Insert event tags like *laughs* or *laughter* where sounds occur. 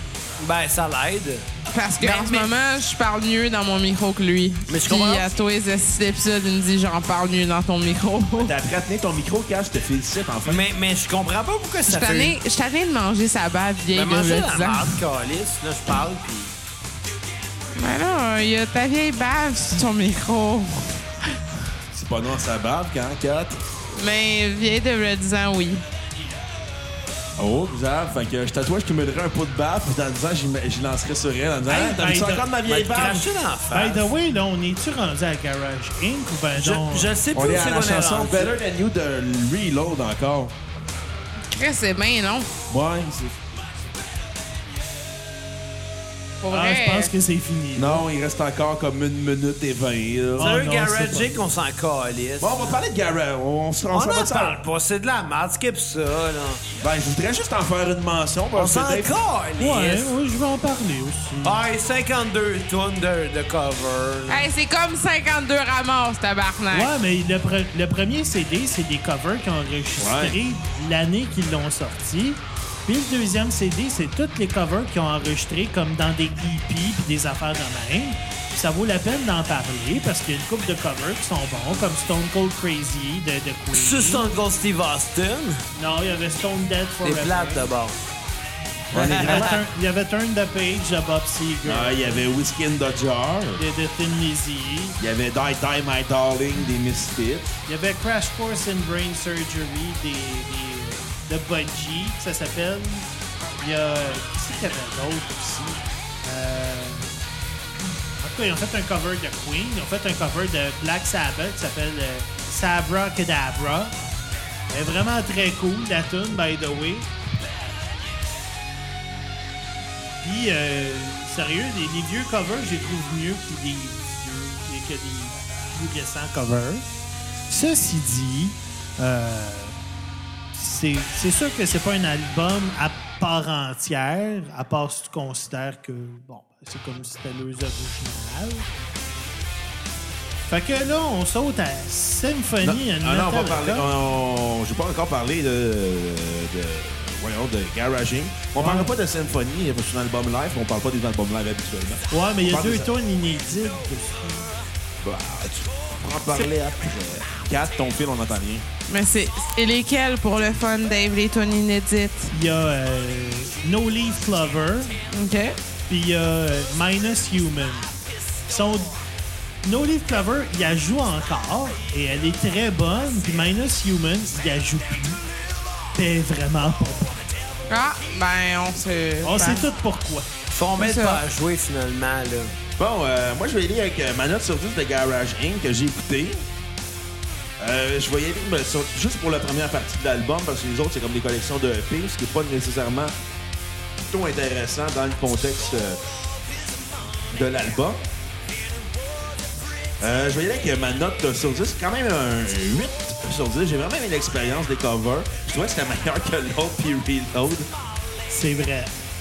Ben, ça l'aide. Parce que Ben, en ce mais- moment, je parle mieux dans mon micro que lui. Mais je Puis comprends. à tous les six épisodes, il me dit j'en parle mieux dans ton micro. T'as appris à tenir ton micro, Cash, je te félicite, enfin. Mais, mais je comprends pas pourquoi Je ça suis fait... tannée- je suis tannée de manger sa bave vieille Mais de manger la 10 ans. marde, calice. Là, je parle, puis... Ben là, il y a ta vieille bave sur ton micro. C'est pas non sa barbe, quand, Kat? Mais vieille Ben, de 10 ans, oui. Oh, bizarre. Fait que je tatouage, je te mettrais un pot de barbe, puis dans 10 ans, j'y mets- j'y lancerai sur elle en disant Hey, Hey, t'as mis ben, encore de ma Va vieille te barbe? cracher dans la face. By the way, là, on est-tu rendu à Garage Inc. ou ben non? Bah, Je, je sais plus On où est c'est hein. à qu'on la est chanson rendu. Better Than You de Reload encore. Chris, c'est bien long. Ouais, Ah, c'est- Pour Ah, vrai. je pense que c'est fini. Non, il reste encore comme une minute et vingt. là. Sérieux, non, Garage c'est pas- Jake, on s'en calisse. Bon, on va parler de Garrett. On, on, s'en On s'en va n'en de ça. parle pas, c'est de la merde, skip ça, là. Ben, je voudrais juste en faire une mention. On parce que s'en Dave- Ouais, calisse. oui, je vais en parler aussi. Hey, 52 tonnes de, de cover. là. Hey, c'est comme 52 ramasses, tabarnak. Ouais, mais le, pre- le premier CD, c'est des covers qu'ils ont enregistrés l'année qu'ils l'ont sorti. Puis le deuxième CD, c'est toutes les covers qu'ils ont enregistrés comme dans des EP puis des affaires de même. Puis ça vaut la peine d'en parler parce qu'il y a une couple de covers qui sont bons, comme Stone Cold Crazy de, de Queen. C'est son goal Steve Austin. Non, il y avait Stone Dead T'es Forever. plate d'abord. On Il est y avait vraiment- Turn- Il y avait Turn the Page de Bob Seger, Ah, il y avait Whiskey in the Jar. de, de Thin Lizzy. Il y avait Die Die My Darling des Misfits. Il y avait Crash Course in Brain Surgery des, des, de Budgie, que ça s'appelle. Il y a. Qu'est-ce qu'il y avait d'autre aussi Euh, En tout cas, ils ont fait un cover de Queen, ils ont fait un cover de Black Sabbath qui s'appelle euh, Sabra Kedabra. Elle est vraiment très cool, la tune, by the way. Puis, euh, sérieux, les, les vieux covers, je les trouve mieux que des vieux, que des plus récents covers. Ceci dit, euh, c'est c'est sûr que c'est pas un album à part entière, à part si tu considères que, bon, ben, c'est comme si c'était leurs originales. Fait que là, on saute à Non, Symphony and ah non, on va Metallica. parler. on- J'ai pas encore parlé de. de voyons, de Garaging. Ah. On parlera pas de Symphonie, parce que c'est un album live, on parle pas des albums live habituellement. Ouais, mais il y On a parle deux de- tonnes inédites. Bah, tu pourras en parler après. 4, ton fil, on n'entend rien. Mais c'est. Et lesquels pour le fun, Dave? Les tunes inédites. Il y a euh, No Leaf Lover, OK? puis il y a euh, Minus Human. Ils Sont... No Leaf Clover, il la joue encore et elle est très bonne. Puis Minus Human, il la joue plus. C'est vraiment pas bon. Ah, ben, on se. On ben, sait Ah, tout pourquoi. Faut mettre ça. pas à jouer finalement, là. Bon, euh, moi, je vais y aller avec euh, ma note sur 10 de Garage Inc. que j'ai écouté. Euh, je vais y aller ben, sur- juste pour la première partie de l'album, parce que les autres, c'est comme des collections de EP, ce qui n'est pas nécessairement plutôt intéressant dans le contexte euh, de l'album. Euh, je vais y aller avec ma note sur 10, quand même un 8 sur 10. J'ai vraiment aimé l'expérience des covers. Je trouvais que c'était *laughs* meilleur que l'autre, puis Reload. C'est vrai.